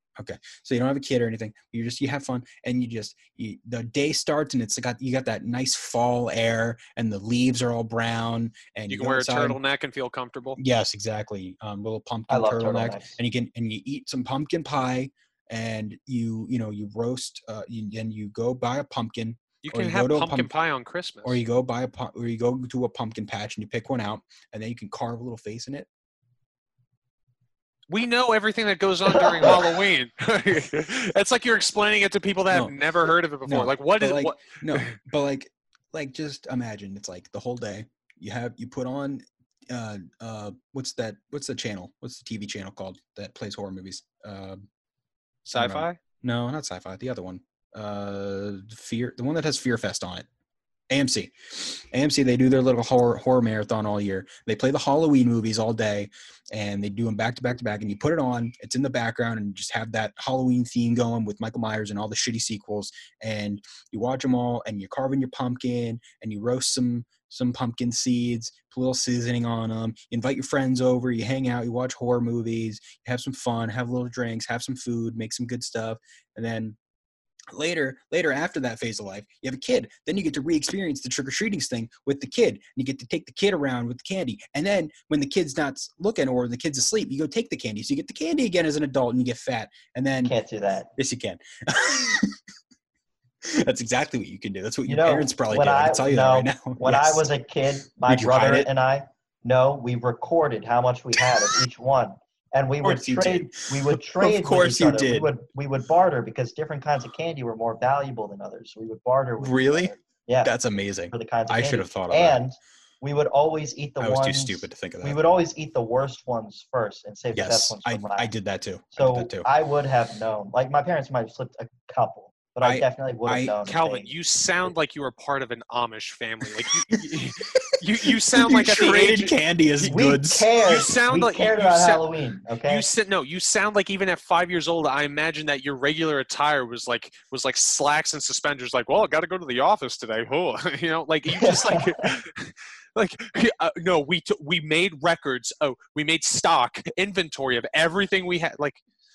So you don't have a kid or anything. You just you have fun and you just you, the day starts and it's got you got that nice fall air and the leaves are all brown and you can go wear a outside. turtleneck and feel comfortable. Yes, exactly. Um, little I pumpkin love turtleneck turtlenecks. and you can and you eat some pumpkin pie and you you know you roast uh you, and you go buy a pumpkin You Or can you go have to a pumpkin pump- pie on Christmas. or you go buy a pu- or you go to a pumpkin patch and you pick one out and then you can carve a little face in it we know everything that goes on during Halloween. it's like you're explaining it to people that No. have never heard of it before. No, Like what but is like- what? no but like like just imagine it's like the whole day you have you put on uh uh what's that what's the channel what's the tv channel called that plays horror movies uh I don't know. Sci-fi? no not sci-fi the other one uh fear the one that has fear fest on it amc amc they do their little horror horror marathon all year they play the halloween movies all day and they do them back to back to back and you put it on it's in the background and you just have that halloween theme going with michael myers and all the shitty sequels and you watch them all and you're carving your pumpkin and you roast some some pumpkin seeds put a little seasoning on them you invite your friends over you hang out you watch horror movies you have some fun have little drinks have some food make some good stuff and then later later after that phase of life you have a kid then you get to re-experience the trick-or-treating thing with the kid and you get to take the kid around with the candy and then when the kid's not s- looking or the kid's asleep you go take the candy so you get the candy again as an adult and you get fat and then Can't do that. yes you can that's exactly what you can do that's what You your know, parents probably when did i I- can tell you no, that right now When Yes. I was a kid, my Did you hide brother it? and I, no, we recorded how much we had of each one, and we Of would course you trade. We would trade. with course each you other. We did. would we would barter because different kinds of candy were more valuable than others. We would barter. With each Really? other. Yeah. that's amazing for the kinds of i candy. should have thought of that And we would always eat the i was ones. too stupid to think of We that would always eat the worst ones first and save the best yes ones I, for last. I did that too i So did that too I would have known. Like my parents might have slipped a couple, but I, I- definitely would have I- known. if Calvin, they- you sound like you are part of an Amish family. Like you, you, you, you sound like at the traded age. candy as we cared. You sound we like- cared you about sound- Halloween. Okay. You said no. You sound like even at five years old. I imagine that your regular attire was like was like slacks and suspenders. Like, well, I got to go to the office today. Oh, you know, like you just like like uh, no. We t- we made records. Oh, we made stock inventory of everything we had. Like,